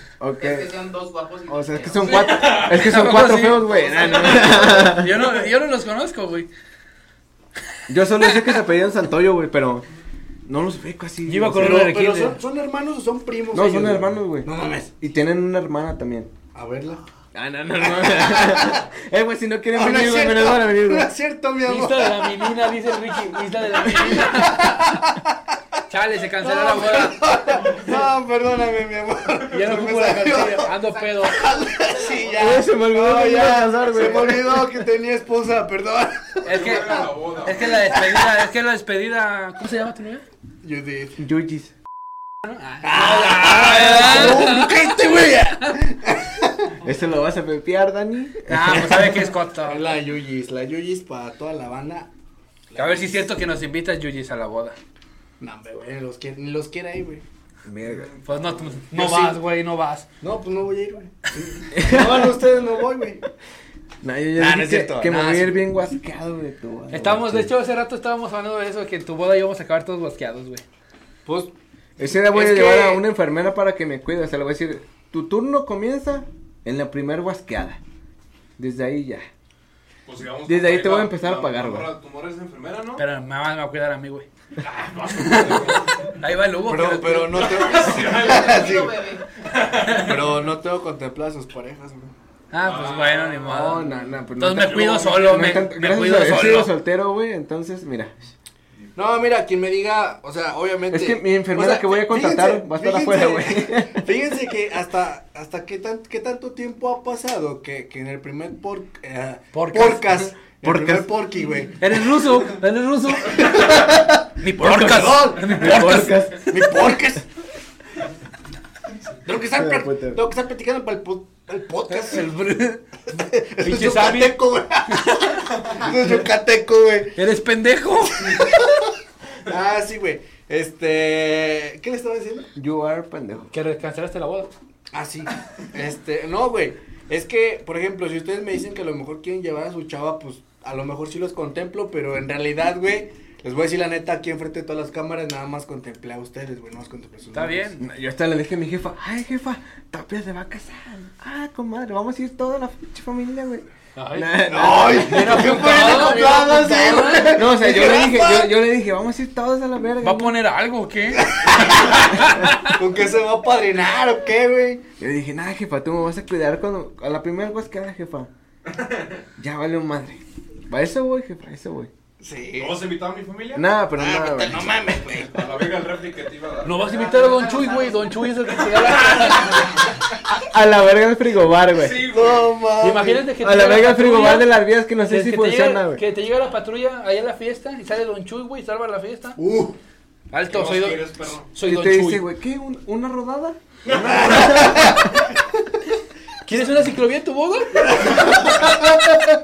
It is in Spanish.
ok. Es que sean dos guapos y O sea, es que feos. son cuatro, es que son Tampoco cuatro sí. feos, güey. Ah, no. Yo no, yo no los conozco, güey. Yo solo sé que se apellían Santoyo, güey, pero no los veo casi. Yo iba o con sea, Pero, uno de pero kinder. son, son hermanos o son primos. No, ellos, son hermanos, güey. No mames. Y tienen una hermana también. A verla. Ah, no, no, no. eh, güey, si no quieren Ah, no venir, es güey, me cierto, les van a venir, no güey. es cierto, mi amor. Isla de la menina, dice Ricky. Isla de la menina. Chale, se canceló la boda. No, perdóname, mi amor. Ya no ocupo la cantina. Ando pedo. Sí, Güey, ya. se me olvidó No, que iba a Oh, ya. pasar, Se güey. me olvidó que tenía esposa, perdón. Es que, Era la boda. Ah, es que la despedida, es que la despedida. ¿Cómo se llama tu novia? Yo dije. Yuyis. ¡Oh, este, güey! Este lo vas a pepear, Dani. Ah, pues sabe que es Coto. La Yuyis, la Yuyis para toda la banda. A ver si es cierto que nos invitas, Yuyis, a la boda. No, hombre, güey, los quiere, ni los quiere ahí, güey. Verga. Pues no, tú- no Yo vas, sí. güey, no vas. No, pues no voy a ir, güey. No van ustedes, no voy, güey. No, yo ya Ah, dije no es que, cierto. que me Ah, voy a sí. ir bien guasqueado, güey. tú, güey. Estamos, de hecho, hace rato estábamos hablando de eso, que en tu boda íbamos a acabar todos guasqueados, güey. Pues, Ese día voy Es a llevar que- a una enfermera para que me cuide. O sea, le voy a decir, tu turno comienza en la primer guasqueada. Desde ahí ya. Pues digamos. Desde ahí tu te voy a morra- empezar a tu pagar, morra- güey. Tu morra es enfermera, ¿no? Pero pues, me van a cuidar a mí, güey. Ahí va el Hugo. que pero, lo- pero no tengo. Sí, Tranquilo, güey. bebé. pero no tengo contemplado a sus parejas, güey. Ah, pues bueno, ni modo. No, no, no. pues no Entonces me tan- cuido no, solo, no me, tan- me gracias cuido a Dios, sigo solo. soltero, güey. Entonces, mira. No, mira, quien me diga, o sea, obviamente. Es que mi enfermera que voy a contratar va a estar afuera, güey. Fíjense que hasta, hasta qué, tan, qué tanto tiempo ha pasado que, que en el primer por, eh, Podcast. podcast, en el primer Podcast. porky, güey. Eres ruso, eres ruso. Mi porcas. Perdón, Mi porcas. Mi podcast. Lo que están, Hijo de plat- puta. lo que están platicando para el, po- para el podcast. El br- Es pinche yucateco, güey. Es yucateco, güey. Eres pendejo. Ah, sí, güey. Este. ¿Qué le estaba diciendo? You are pendejo. Que descansaraste la boda. Ah, sí. Este. No, güey. Es que, por ejemplo, si ustedes me dicen que a lo mejor quieren llevar a su chava, pues a lo mejor sí los contemplo, pero en realidad, güey. Les voy a decir la neta aquí enfrente de todas las cámaras, nada más contemplé a ustedes, güey, no más contemplé a sus Está novios. bien. No, Yo hasta le dije a mi jefa, ay jefa, Tapia se va a casar. Ah, comadre, vamos a ir toda la pinche familia, güey. Ay. Nah, nah. ¡Ay! ¡Pero qué bien bueno! acoplado, sí, güey! No, o sea, yo le dije, yo, yo le dije, vamos a ir todos a la verga. ¿Va a poner algo o qué? ¿Con qué se va a padrinar o qué, güey? Yo le dije, nada, jefa, tú me vas a cuidar cuando, a la primera guascada, jefa. ya vale un madre. Va eso voy, jefa, a eso voy. Sí. pues, ¿No vas a invitar a mi familia? Nada, pero Ah, nada, vete, güey. no mames, güey. A la verga el refri que te iba a dar. Lo vas a invitar a Don Chuy, güey. Don Chuy es el que te da la... A la verga el frigobar, güey. Sí, güey. No mames. Imagínate que A la llega verga el frigobar patrulla, de las vías que no sé que- si que te funciona, llega- güey. Que te llega la patrulla allá a la fiesta y sale Don Chuy, güey, y salva la fiesta. Uh, ¿Qué Alto, más soy Don, quieres, pues? perro? soy Y don te dice, Chuy. güey, ¿qué? ¿Un- ¿Una rodada? ¿Quieres una ciclovía en tu boda?